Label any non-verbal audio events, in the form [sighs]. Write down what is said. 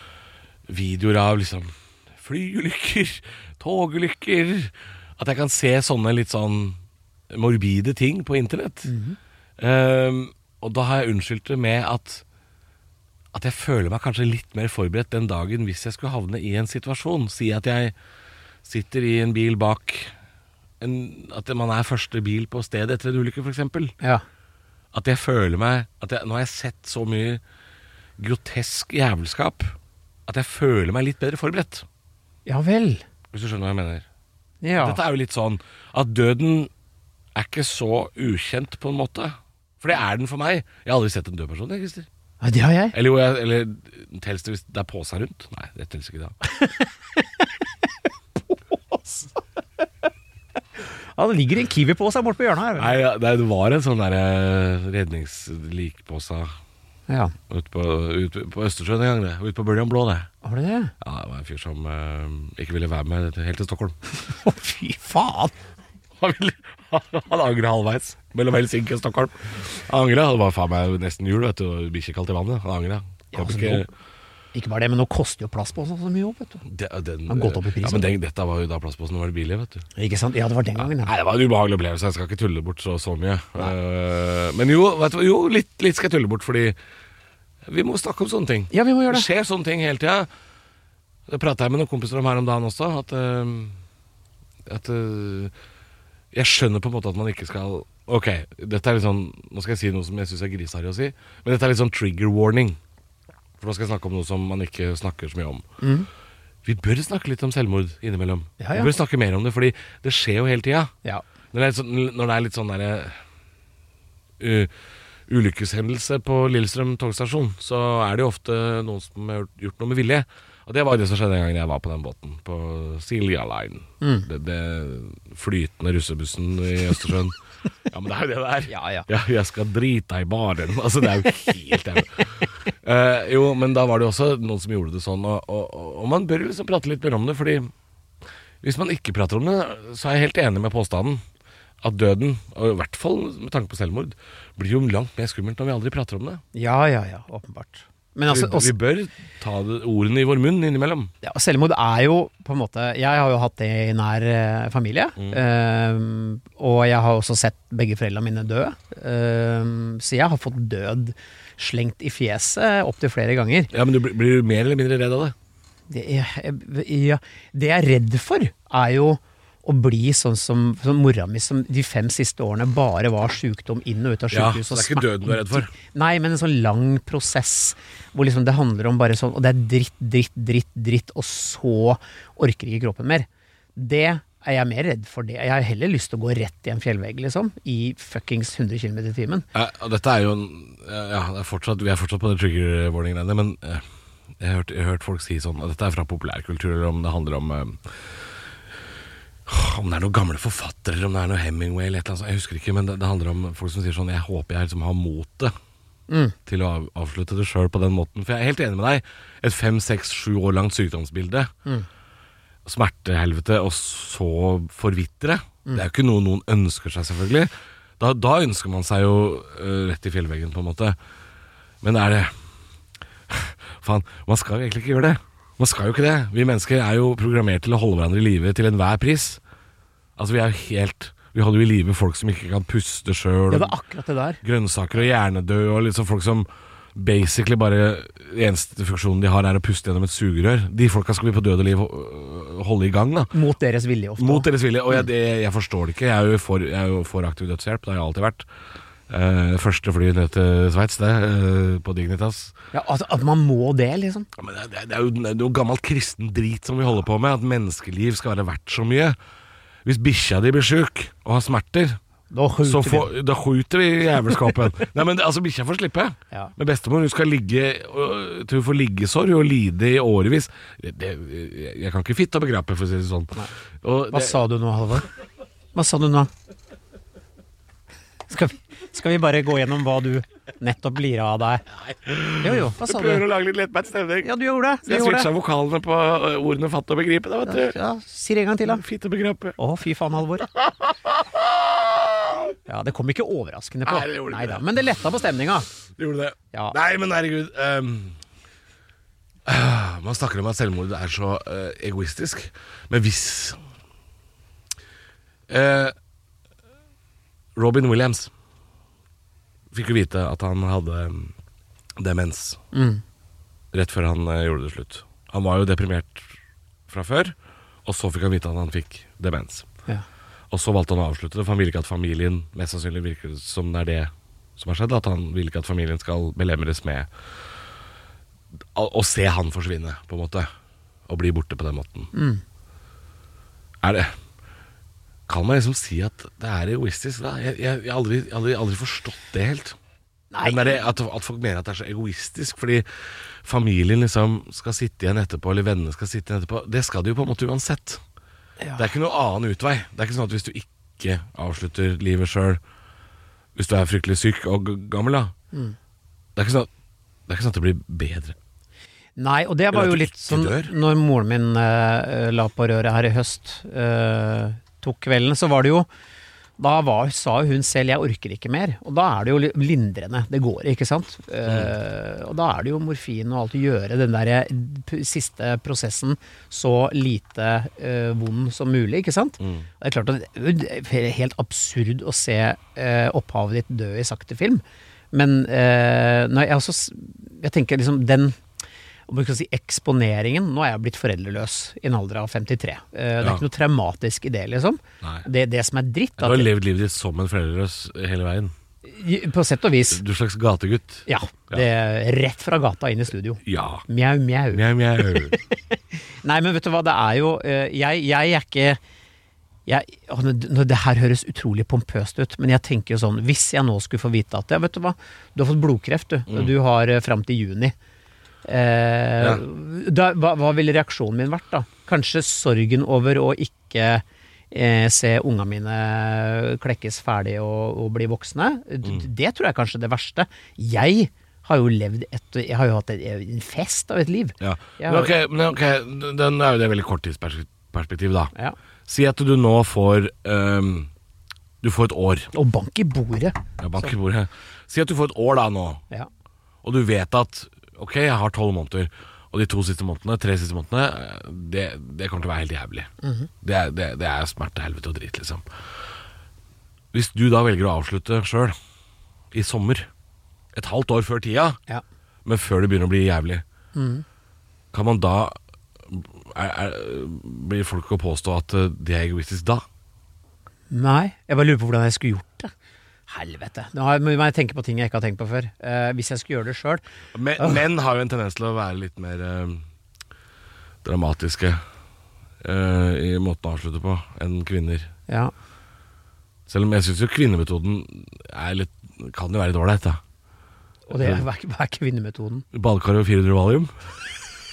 videoer av liksom flyulykker, togulykker At jeg kan se sånne litt sånn morbide ting på internett. Ehm, og da har jeg unnskyldt det med at at jeg føler meg kanskje litt mer forberedt den dagen hvis jeg skulle havne i en situasjon. Si at jeg sitter i en bil bak en, At man er første bil på stedet etter en ulykke, f.eks. Ja. At jeg føler meg at jeg, Nå har jeg sett så mye grotesk jævelskap at jeg føler meg litt bedre forberedt. Ja vel. Hvis du skjønner hva jeg mener. Ja. Dette er jo litt sånn at døden er ikke så ukjent, på en måte. For det er den for meg. Jeg har aldri sett en død person. Jeg, Christer. Nei, det har jeg. Eller, jo, jeg, eller tels det hvis det er påsa rundt? Nei, det tels ikke da. Ja, det ligger en kiwi-pose borte på hjørnet her. Nei, ja, det var en sånn derre redningslikpåsa Ja. ute på, ut på Østersjøen en gang, det. Ute på Bøljan Blå, det. Var det det? Ja, det var en fyr som eh, ikke ville være med helt til Stockholm. [laughs] Å, fy faen! Han, ville, [laughs] han angra halvveis mellom Helsinki og Stockholm. Han angra. Det var faen meg nesten jul, vet du. og Bikkjekaldt i vannet. Han angra. Ja, altså, nå- Ikke bare det, men nå koster jo plastposen så mye opp, vet du. Det- eh, den, Har gått opp i pris, Ja, men den, dette var jo da plassposten var det billig, vet du. Ikke sant? Ja, det var den gangen. Ja. Nei, det var en ubehagelig opplevelse. Jeg skal ikke tulle bort så, så mye. Eh, men jo, vet du, hva, jo litt, litt skal jeg tulle bort, fordi vi må snakke om sånne ting. Ja, vi må gjøre Det det. skjer sånne ting hele tida. Det prata jeg med noen kompiser om her om dagen også. At, eh, at eh, Jeg skjønner på en måte at man ikke skal Ok, dette er litt sånn nå skal jeg si noe som jeg syns er griseharry å si, men dette er litt sånn trigger warning. For nå skal jeg snakke om noe som man ikke snakker så mye om. Vi bør snakke litt om selvmord innimellom. Mm. Ja, ja. Vi bør snakke mer om det, fordi det skjer jo hele tida. Ja. Når det er, sånn, når det er litt sånn derre uh, Ulykkeshendelse på Lillestrøm togstasjon, så er det jo ofte noen som har gjort- gjort noe med vilje. Og det var det som skjedde den gangen jeg var på den båten, på Silja Line. Det, det flytende russebussen i Østersjøen. ja, men det er jo det det er. Ja, ja. jeg skal drite i baren. [laughs] Altså, det er jo helt jævlig. Eh, jo, men da var det jo også noen som gjorde det sånn, og, og, og man bør jo liksom prate litt mer om det, fordi hvis man ikke prater om det, så er jeg helt enig med påstanden. At døden, og i hvert fall med tanke på selvmord, blir jo langt mer skummelt når vi aldri prater om det. Ja, ja, ja. Åpenbart. Men altså, Vi, også, vi bør ta det, ordene i vår munn innimellom. ja, selvmord er jo på en måte Jeg har jo hatt det i nær eh, familie. Mm. ehm, og jeg har også sett begge foreldrene mine dø. Ehm, så jeg har fått død slengt i fjeset opptil flere ganger. Ja, Men du blir- blir du mer eller mindre redd av det? Det jeg, ja, det jeg er redd for, er jo å bli sånn som, som mora mi, som de fem siste årene bare var sjukdom inn og ut av Ja, sjukehus. så og det er ikke smerte. døden du er redd for? Nei, men en sånn lang prosess hvor liksom det handler om bare sånn Og det er dritt, dritt, dritt, dritt, og så orker ikke kroppen mer. Det er jeg mer redd for. det. Jeg har heller lyst til å gå rett i en fjellvegg, liksom. I fuckings 100 km i timen. Ja, og dette er jo en, ja, det er fortsatt, Vi er fortsatt på det trigger warning-greiene, men eh, jeg har hørt, jeg har hørt folk si sånn og Dette er fra populærkultur, eller om det handler om eh, Om det er noen gamle forfattere, eller om det er noe Hemingway eller et eller annet sånt. Jeg husker ikke, men det, det handler om folk som sier sånn Jeg håper jeg liksom har motet til å av, avslutte det sjøl på den måten. For jeg er helt enig med deg. Et fem, seks, sju år langt sykdomsbilde, smertehelvete, og så forvitre. Det er jo ikke noe noen ønsker seg, selvfølgelig. Da, da ønsker man seg jo øh, rett i [sighs] fjellveggen, på en måte. Men er det Faen, man skal jo egentlig ikke gjøre det. Man skal jo ikke det. Vi mennesker er jo programmert til å holde hverandre i live til enhver pris. Altså, vi er jo helt Vi holder jo i live folk som ikke kan puste sjøl, Ja, det er akkurat det der. grønnsaker og hjernedøde, og liksom folk som basically bare Eneste funksjonen de har, er å puste gjennom et sugerør. De folka skal vi på død og liv ho- holde i gang, da. Mot deres vilje ofte. Mot deres vilje. Og jeg, det, jeg forstår det ikke. Jeg er jo for, jeg er jo for aktiv dødshjelp. Det har jeg alltid vært. Eh, første fly ned til Sveits, det. eh, på Dignitas. ja, altså, at man må det, liksom. Ja, men det, det, det er jo det er jo gammel kristen drit som vi holder på med. At menneskeliv skal være verdt så mye. Hvis bikkja di blir sjuk og har smerter, Da så skjuter får, da skjuter vi [laughs] jævelskapen. Nei, men det- altså, bikkja får slippe. Ja. Men bestemor hun skal ligge øh, til hun får liggesår og lide i årevis. Det, det, jeg- jeg kan ikke fitte og begrape, for å si det sånn. Og Hva det, sa du nå, Halvor? Hva sa du nå? Skal vi, skal vi bare gå gjennom hva du nettopp blir av deg? Jo, jo, hva sa prøver du? å lage litt lettbeint stemning. Ja, du gjorde det. Du jeg gjorde switcha det. vokalene på øh, ordene fatt og begripe, da, vet du. Ja, si det en gang til, da. Fitte og begrape. Å, fy faen, Halvor. Ja, det kom ikke overraskende på. Nei, det gjorde ikke Neida, det. men det letta på stemninga. Gjorde det. Ja. Nei, men herregud. ehm, øh, man snakker om at selvmord er så øh, egoistisk, men hvis eh, Robin Williams fikk jo vite at han hadde ehm, demens rett før han eh, gjorde det slutt. Han var jo deprimert fra før, og så fikk han vite at han fikk demens. Ja. Og så valgte han å avslutte det, for han ville ikke at familien Mest sannsynlig virker det som det er det som har skjedd. At han ville ikke at familien skal belemres med å, å se han forsvinne, på en måte. Og bli borte på den måten. Er det Kan man liksom si at det er egoistisk, da? Jeg, jeg, jeg har aldri, aldri, aldri forstått det helt. Nei. Den derre- at, at folk mener at det er så egoistisk fordi familien liksom skal sitte igjen etterpå, eller vennene skal sitte igjen etterpå. Det skal de jo på en måte uansett. Ja. Det er ikke noe annen utvei. Det er ikke sånn at hvis du ikke avslutter livet sjøl, hvis du er fryktelig syk og g- gammel, da Mm. det, er ikke sånn at, det er ikke sånn at det blir bedre. Nei, og det var Eller at jo du litt ikke sånn dør. Når moren min eh, la på røret her i høst, eh, tok kvelden, så var det jo Da var, sa jo hun selv 'jeg orker ikke mer', og da er det jo li- lindrende. Det går, ikke sant? Eh, Og da er det jo morfin og alt å gjøre den derre p- siste prosessen så lite eh, vond som mulig, ikke sant? Og Det er klart at det er jo helt absurd å se eh, opphavet ditt dø i sakte film, men eh, nei, jeg, også, s- jeg tenker liksom den om man kan si eksponeringen Nå er jeg blitt foreldreløs i en alder av 53. Eh, Det er Ja. ikke noe traumatisk i det, liksom. Nei. Det, det som er dritt, Du har at, levd livet ditt som en foreldreløs hele veien. på sett og vis Du er en slags gategutt. Ja. Ja. Det, rett fra gata inn i studio. Ja. Mjau, mjau. Mjau, mjau. Nei, men vet du hva, det er jo eh, Jeg, jeg er ikke jeg, å, nå- nå- det her høres utrolig pompøst ut, men jeg tenker jo sånn Hvis jeg nå skulle få vite at ja, vet du hva, du har fått blodkreft, du. Du har eh, fram til juni. Eh, Mm. Ja. da, hva, hva ville reaksjonen min vært, da? Kanskje sorgen over å ikke eh, se unga mine klekkes ferdig og, og bli voksne. D- Mm. Det tror jeg kanskje er det verste. Jeg har jo levd et Jeg har jo hatt et- en fest av et liv. Ja. Jeg Men har- ok, men ok, den er jo det veldig korttidsperspektiv, da. Ja. Si at du nå får øhm, Du får et år. Og bank i bordet. Jeg banker i bordet. Si at du får et år da nå, Ja. og du vet at Ok, jeg har tolv måneder. Og de to siste månedene, tre siste månedene, øh, det, det kommer til å være helt jævlig. det, er- det, det er smerte, helvete og drit, liksom. Hvis du da velger å avslutte sjøl, i sommer, et halvt år før tida, ja. men før det begynner å bli jævlig, kan man da er, er, Blir folk å påstå at eh, det er egoistisk da? Nei, jeg bare lurer på hvordan jeg skulle gjort det. Helvete. Nå har jeg- må jeg tenke på ting jeg ikke har tenkt på før. Eh, hvis jeg skulle gjøre det sjøl. Men, Menn har jo en tendens til å være litt mer eh, dramatiske eh, i måten å avslutte på enn kvinner. Ja. Selv om jeg syns jo kvinnemetoden er litt, kan jo være litt ålreit, da. Og det er, hva er- hva er kvinnemetoden? Badekar og 400 valium.